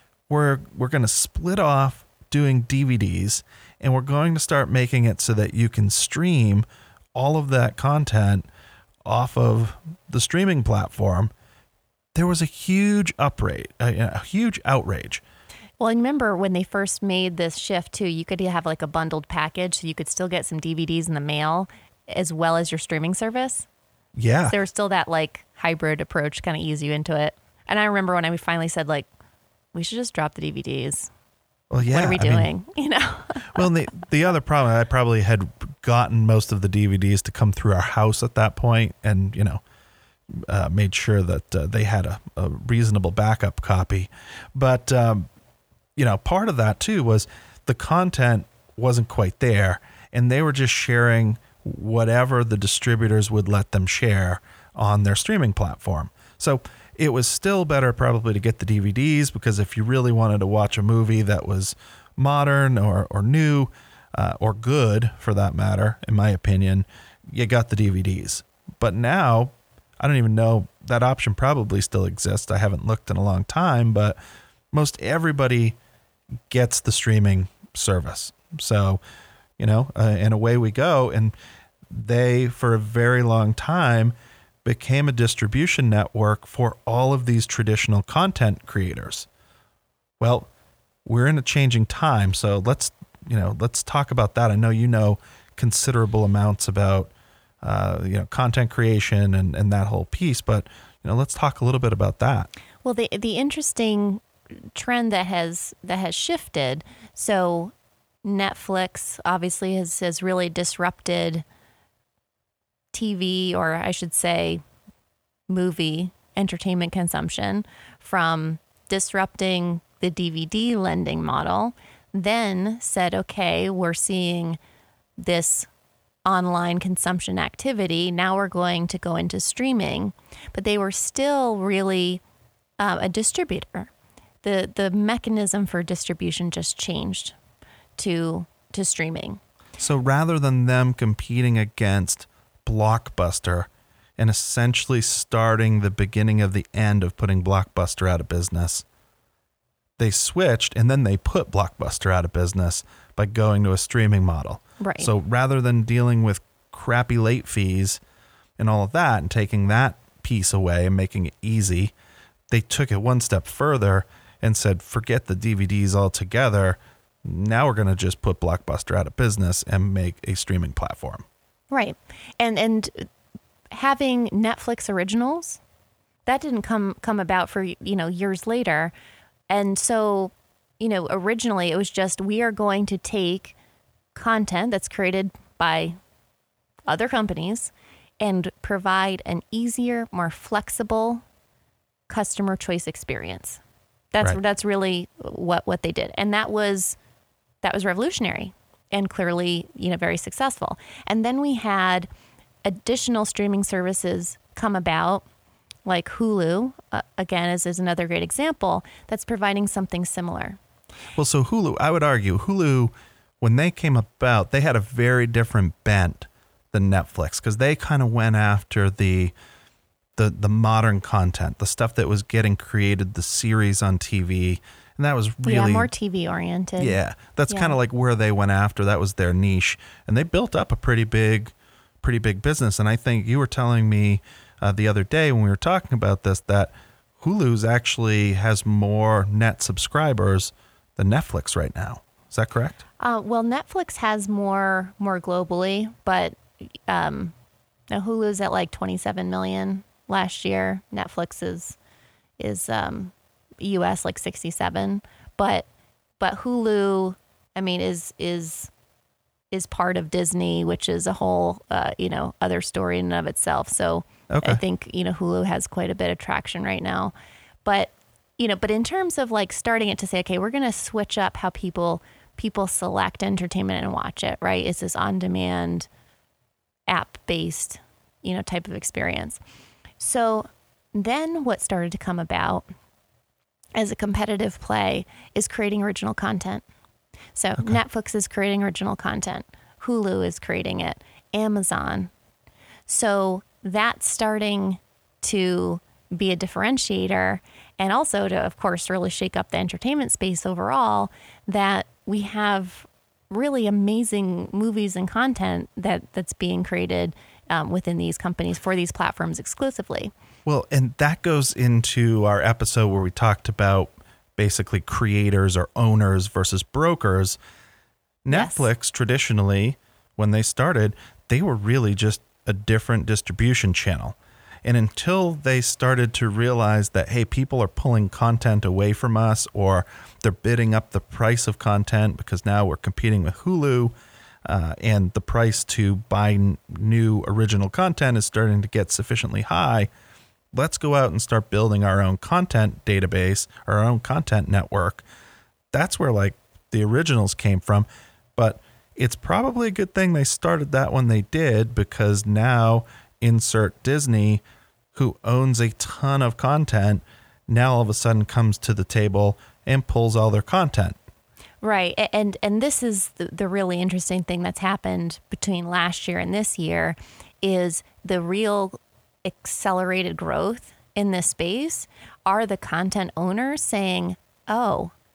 we're we're going to split off doing DVDs, and we're going to start making it so that you can stream all of that content off of the streaming platform. There was a huge uprage, a, a huge outrage. Well, I remember when they first made this shift too, you could have like a bundled package so you could still get some DVDs in the mail as well as your streaming service. Yeah, There was still that like hybrid approach kind of ease you into it. And I remember when I finally said like we should just drop the DVDs. Well, yeah. what are we I mean, doing? you know. well, the the other problem, I probably had gotten most of the DVDs to come through our house at that point, and you know, uh, made sure that uh, they had a, a reasonable backup copy. But um, you know, part of that too was the content wasn't quite there, and they were just sharing whatever the distributors would let them share on their streaming platform. So it was still better probably to get the DVDs because if you really wanted to watch a movie that was modern or, or new uh, or good for that matter, in my opinion, you got the DVDs. But now, I don't even know that option probably still exists. I haven't looked in a long time, but most everybody gets the streaming service. So, you know, uh, and away we go. And they, for a very long time, became a distribution network for all of these traditional content creators. Well, we're in a changing time, so let's you know let's talk about that. I know you know considerable amounts about uh, you know content creation and and that whole piece, but you know let's talk a little bit about that. Well, the the interesting trend that has that has shifted. So Netflix obviously has has really disrupted TV, or I should say, movie entertainment consumption from disrupting the DVD lending model, then said, okay, we're seeing this online consumption activity. Now we're going to go into streaming. But they were still really uh, a distributor. The, the mechanism for distribution just changed to, to streaming. So rather than them competing against Blockbuster and essentially starting the beginning of the end of putting Blockbuster out of business. They switched and then they put Blockbuster out of business by going to a streaming model. Right. So rather than dealing with crappy late fees and all of that and taking that piece away and making it easy, they took it one step further and said, forget the DVDs altogether. Now we're going to just put Blockbuster out of business and make a streaming platform. Right. And and having Netflix originals that didn't come come about for you know years later. And so, you know, originally it was just we are going to take content that's created by other companies and provide an easier, more flexible customer choice experience. That's Right. that's really what what they did. And that was that was revolutionary and clearly, you know, very successful. And then we had additional streaming services come about like Hulu, uh, again, is, is another great example that's providing something similar. Well, so Hulu, I would argue Hulu, when they came about, they had a very different bent than Netflix because they kind of went after the the the modern content, the stuff that was getting created, the series on TV, and that was really yeah, more TV oriented. yeah, that's Yeah. kind of like where they went after. That was their niche, and they built up a pretty big, pretty big business. And I think you were telling me uh, the other day when we were talking about this that Hulu's actually has more net subscribers than Netflix right now. Is that correct? Uh, well, Netflix has more more globally, but um, now Hulu's at like 27 million last year. Netflix is is um, U.S. like 67, but but Hulu, I mean, is is is part of Disney, which is a whole uh, you know other story in and of itself. So Okay. I think you know Hulu has quite a bit of traction right now, but you know, but in terms of like starting it to say, okay, we're going to switch up how people people select entertainment and watch it. Right? It's this on demand, app based, you know, type of experience. So then what started to come about as a competitive play is creating original content. So Netflix is creating original content, Hulu is creating it, Amazon. So that's starting to be a differentiator and also to, of course, really shake up the entertainment space overall that we have really amazing movies and content that that's being created um, within these companies for these platforms exclusively. Well, and that goes into our episode where we talked about basically creators or owners versus brokers. Yes. Netflix traditionally, when they started, they were really just a different distribution channel. And until they started to realize that, hey, people are pulling content away from us or they're bidding up the price of content because now we're competing with Hulu uh, and the price to buy n- new original content is starting to get sufficiently high, let's go out and start building our own content database, our own content network. That's where like the originals came from. But it's probably a good thing they started that when they did because now insert Disney who owns a ton of content, now all of a sudden comes to the table and pulls all their content. Right. And and this is the, the really interesting thing that's happened between last year and this year is the real accelerated growth in this space are the content owners saying, "Oh,